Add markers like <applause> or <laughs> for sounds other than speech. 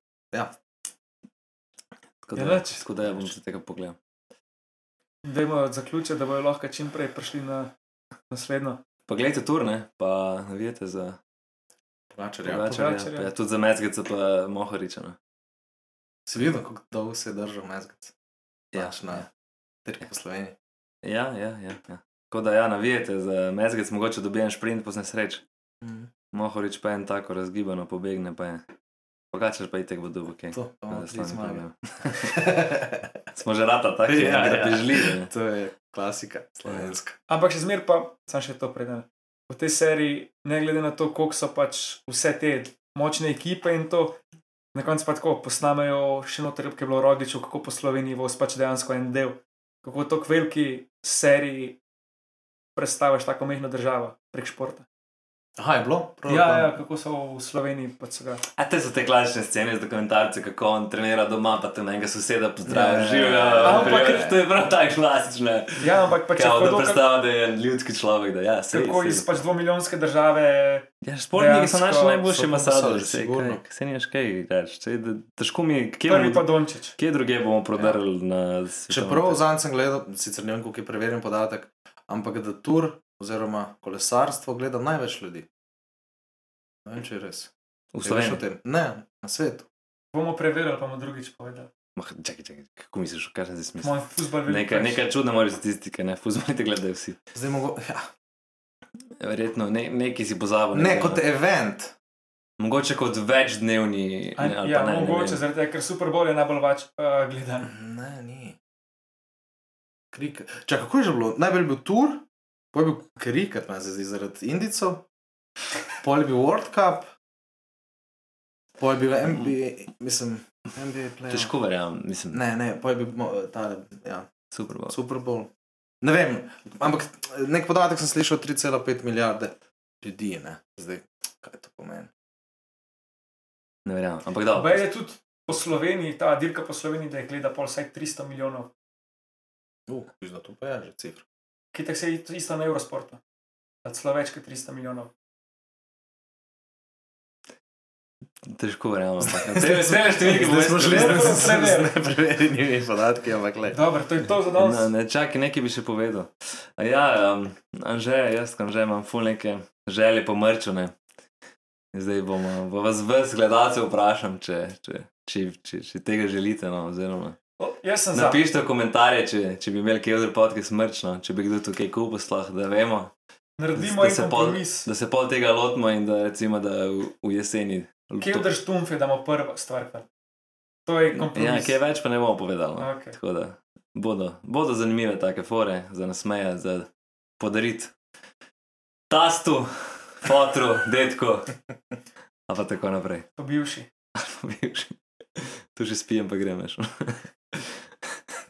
ja. Tako Ja, da, nič. tako da ja bom se tega pogledal. Dajmo zaključiti, da bojo lahko čim prej prišli na naslednjo. Pa gledajte turne, pa navijete za Pogačar, ja. drugače. Ja, Pogačarja. pa ja, tudi za Mezgeca, pa Mohoriča. ne. Si videl, kako dolgo se je držal mezgac? Ja, Pač na Dirki po Sloveniji. Ja, ja, ja. ja. Tako da ja, navijete za Mezgec, mogoče dobi en šprint, pa se nesreč. Mm. Mohorič pa en tako razgibano pobegne, pa je. Pogačaš pa itek v dubok. To, to imamo tri zmage. Smo že rata, tako Ja, da ja. ja, ja. <laughs> To je klasika, slovenska. Ampak še zmer pa, sam še to preden. V tej seriji, ne glede na to, koliko so pač vse te močne ekipe in to, na koncu pa tako posnamejo še eno treb, ki je bilo Roglič, kako po Sloveniji voz pač dejansko en del. Kako to k veliki seriji predstaviš tako mehno državo prek športa. Aha, je bilo? Prav, Ja, pa- ja, kako so v Sloveniji pač so ga. A te so te klasične scene z dokumentarci, kako on trenira doma, pa te nekaj soseda pozdravi, Ja. živijo. Ja, Ampak- to je prav tako klasično. Ja, ampak pač Kao, da hudo, kako- predstavlja, da je ljudski človek, da ja, se Kako iz pač dvomilijonske države Ja, športniki so Dejansko naši so najboljši masažerji, pomasažerji, se sigurno. kaj, se nimaš kaj reči. saj da- Težko mi je, kje, Prvi pa bomo, Dončić. kje druge bomo prodrli ja. na svet. Čeprav zadnji sem gledal, sicer ne vem, koliko je preverjen podatek, ampak da tur oziroma kolesarstvo gleda največ ljudi. Ne vem, če je res. v Je veš o Sloveniji. tem? Ne, na svetu. Bomo preverili, pa bomo drugič povedali. Mah, Čakaj, čakaj, kako misliš, kaj se zdaj smisli? Moj futbol veliko. Nekaj, več. nekaj čudne morajo statistike, ne, fuzbolite gledajo vsi. Zdaj mogo... ja. Verjetno ne, neki si pozabil. Ne, nekaj, kot event. Mogoče kot večdnevni. A, Ne, ali ja, pa ne, ne, mogoče vem. zaradi tega, ker Super Bowl je najbolj vač, uh, gledan. Ne, ni. Krik. Čak, kako je že bilo? Najprej je bil tur, potem je bil kriket, meni se zdi, zaradi indicov, potem je bil World Cup, potem je bil NBA, mislim, NBA player. Težko verjamem, mislim, ne. Ne, ne, potem je bil mo, ta, ja, super. bo. Super Bowl. Ne vem, ampak nek podatek sem slišal 3,5 milijarde ljudi, ne. Zdaj, kaj to pomeni? Ne verjamem, ampak da. Bej je tudi po Sloveniji, ta dirka po Sloveniji, da je gleda pol vsaj 300 milijonov. Uh, mislim, da to pa je že cifra. Kitek se je isto na Eurosportu. Da celo več kot 300 milijonov. Težko verjamem. <laughs> Zdaj- Zdaj številke bomo šli- izpustili. s- s- s nepreverjenimi podatki, ampak le. Dobro, to je to za Ne, danes. ne, čakaj, nekaj bi še povedal. A Ja, um, anže, jaz kam že imam ful neke želje pomrčene. Zdaj bomo, bo vas vse gledalce vprašam, če, če, če, če, če tega želite. No, oziroma, O, jaz sem za. napišite v komentarje, če, če bi imeli kje odr podke smrčno, no, če bi kdo tukaj kupil sploh, da vemo, Naredimo da, en se pol, kompromis. da se pol tega lotimo in da recimo da v, v jeseni. Kje vdrž tumfe, da bomo prva stvar. ven? To je Ja, kompromis. kaj več pa ne bomo povedali. no. Ok. Tako da bodo, bodo zanimive take fore za nasmeje, za podariti tastu, fotru, detku. A pa tako naprej. <laughs> To bivši. Bivši. tu že spijem, pa <laughs> gremeš.